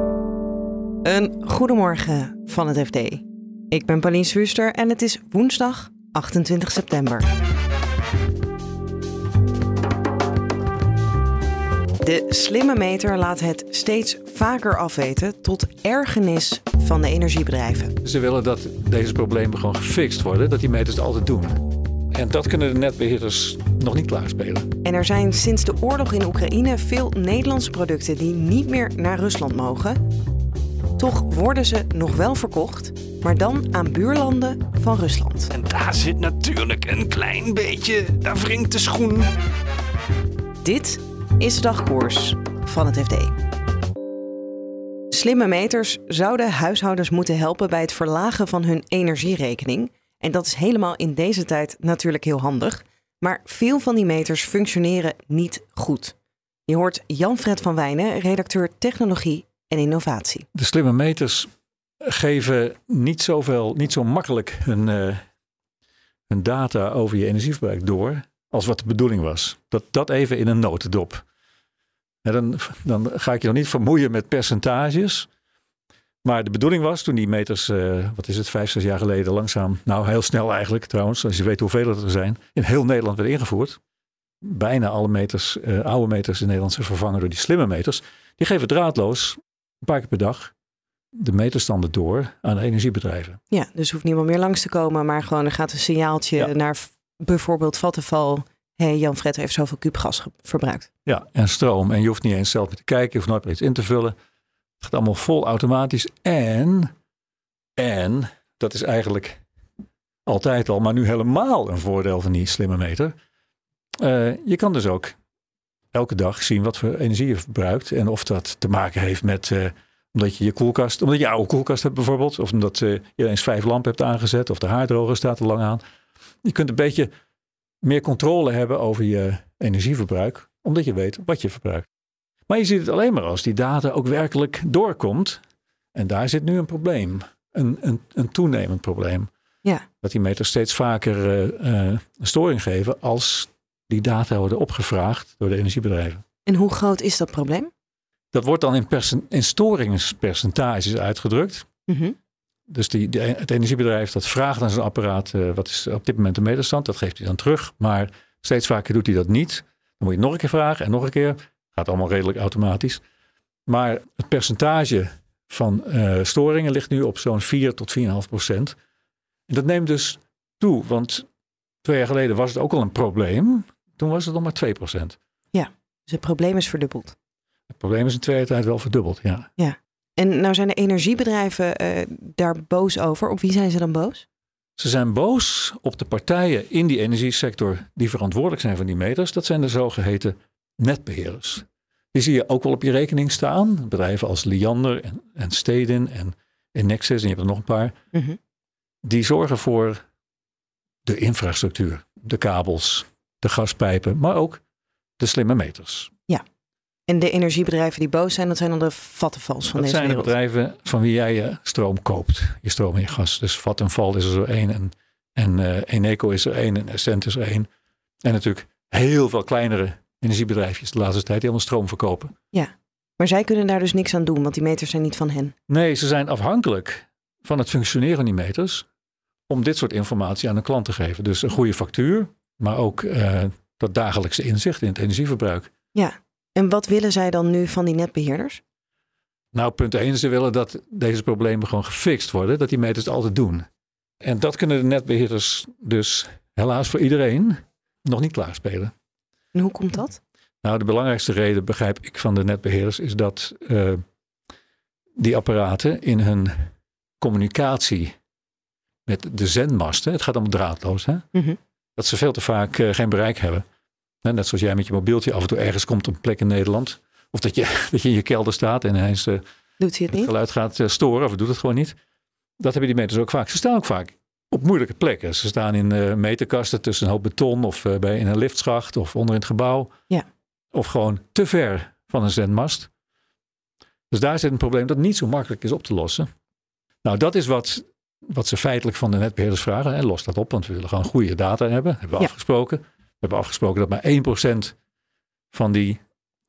Een goedemorgen van het FD. Ik ben Pauline Swuster en het is woensdag 28 september. De slimme meter laat het steeds vaker afweten tot ergernis van de energiebedrijven. Ze willen dat deze problemen gewoon gefixt worden, dat die meters het altijd doen. En dat kunnen de netbeheerders nog niet klaarspelen. En er zijn sinds de oorlog in Oekraïne veel Nederlandse producten die niet meer naar Rusland mogen. Toch worden ze nog wel verkocht, maar dan aan buurlanden van Rusland. En daar zit natuurlijk een klein beetje, daar wringt de schoen. Dit is de dagkoers van het FD. Slimme meters zouden huishoudens moeten helpen bij het verlagen van hun energierekening. En dat is helemaal in deze tijd natuurlijk heel handig. Maar veel van die meters functioneren niet goed. Je hoort Jan-Fred van Wijnen, redacteur technologie en innovatie. De slimme meters geven niet zoveel, niet zo makkelijk hun, hun data over je energieverbruik door als wat de bedoeling was. Dat, dat even in een notendop. Dan, dan ga ik je nog niet vermoeien met percentages. Maar de bedoeling was toen die meters, uh, wat is het, vijf, zes jaar geleden langzaam, nou heel snel eigenlijk trouwens, als je weet hoeveel er zijn, in heel Nederland werden ingevoerd. Bijna alle meters, uh, oude meters in Nederland zijn vervangen door die slimme meters. Die geven draadloos, een paar keer per dag, de meterstanden door aan de energiebedrijven. Ja, dus hoeft niemand meer langs te komen, maar gewoon er gaat een signaaltje ja. naar bijvoorbeeld Vattenval hey, Jan Fred heeft zoveel kubgas verbruikt. Ja, en stroom. En je hoeft niet eens zelf te kijken, hoeft nooit meer iets in te vullen. Het gaat allemaal vol automatisch. En, en, dat is eigenlijk altijd al, maar nu helemaal een voordeel van die slimme meter. Uh, je kan dus ook elke dag zien wat voor energie je verbruikt. En of dat te maken heeft met, uh, omdat je je koelkast, omdat je oude koelkast hebt bijvoorbeeld. Of omdat uh, je eens vijf lampen hebt aangezet. Of de haardroger staat er lang aan. Je kunt een beetje meer controle hebben over je energieverbruik, omdat je weet wat je verbruikt. Maar je ziet het alleen maar als die data ook werkelijk doorkomt. En daar zit nu een probleem, een, een, een toenemend probleem. Ja. Dat die meters steeds vaker uh, uh, storing geven als die data worden opgevraagd door de energiebedrijven. En hoe groot is dat probleem? Dat wordt dan in, in storingspercentages uitgedrukt. Mm -hmm. Dus die, die, het energiebedrijf dat vraagt aan zijn apparaat uh, wat is op dit moment de meterstand. Dat geeft hij dan terug. Maar steeds vaker doet hij dat niet. Dan moet je nog een keer vragen en nog een keer. Gaat allemaal redelijk automatisch. Maar het percentage van uh, storingen ligt nu op zo'n 4 tot 4,5 procent. En dat neemt dus toe. Want twee jaar geleden was het ook al een probleem. Toen was het nog maar 2 procent. Ja, dus het probleem is verdubbeld. Het probleem is in twee jaar tijd wel verdubbeld, ja. Ja. En nou zijn de energiebedrijven uh, daar boos over. Op wie zijn ze dan boos? Ze zijn boos op de partijen in die energiesector die verantwoordelijk zijn voor die meters. Dat zijn de zogeheten netbeheerders. Die zie je ook wel op je rekening staan. Bedrijven als Liander en, en Stedin en, en Nexus, en je hebt er nog een paar. Mm -hmm. Die zorgen voor de infrastructuur, de kabels, de gaspijpen, maar ook de slimme meters. Ja. En de energiebedrijven die boos zijn, dat zijn dan de Vattenfalls van dat deze zijn wereld. de bedrijven van wie jij je stroom koopt. Je stroom en je gas. Dus Vattenfall is er zo één. En, en uh, Eneco is er één. En Essent is er één. En natuurlijk heel veel kleinere energiebedrijfjes de laatste tijd die allemaal stroom verkopen. Ja, maar zij kunnen daar dus niks aan doen, want die meters zijn niet van hen. Nee, ze zijn afhankelijk van het functioneren van die meters om dit soort informatie aan de klant te geven. Dus een goede factuur, maar ook uh, dat dagelijkse inzicht in het energieverbruik. Ja, en wat willen zij dan nu van die netbeheerders? Nou, punt 1, ze willen dat deze problemen gewoon gefixt worden, dat die meters het altijd doen. En dat kunnen de netbeheerders dus helaas voor iedereen nog niet klaarspelen. En hoe komt dat? Nou, de belangrijkste reden, begrijp ik, van de netbeheerders is dat uh, die apparaten in hun communicatie met de zendmasten, het gaat om draadloos, hè? Mm -hmm. dat ze veel te vaak uh, geen bereik hebben. Net zoals jij met je mobieltje af en toe ergens komt op een plek in Nederland. Of dat je, dat je in je kelder staat en ineens uh, doet hij het, niet? geluid gaat uh, storen of doet het gewoon niet. Dat hebben die meters ook vaak. Ze staan ook vaak op moeilijke plekken. Ze staan in uh, meterkasten tussen een hoop beton of bij, in een liftschacht of onder in het gebouw. Ja. Of gewoon te ver van een zendmast. Dus daar zit een probleem dat niet zo makkelijk is op te lossen. Nou, dat is wat, wat ze feitelijk van de netbeheerders vragen. Hè. Los dat op, want we willen gewoon goede data hebben. Hebben we Ja. afgesproken. We hebben afgesproken dat maar 1% van die,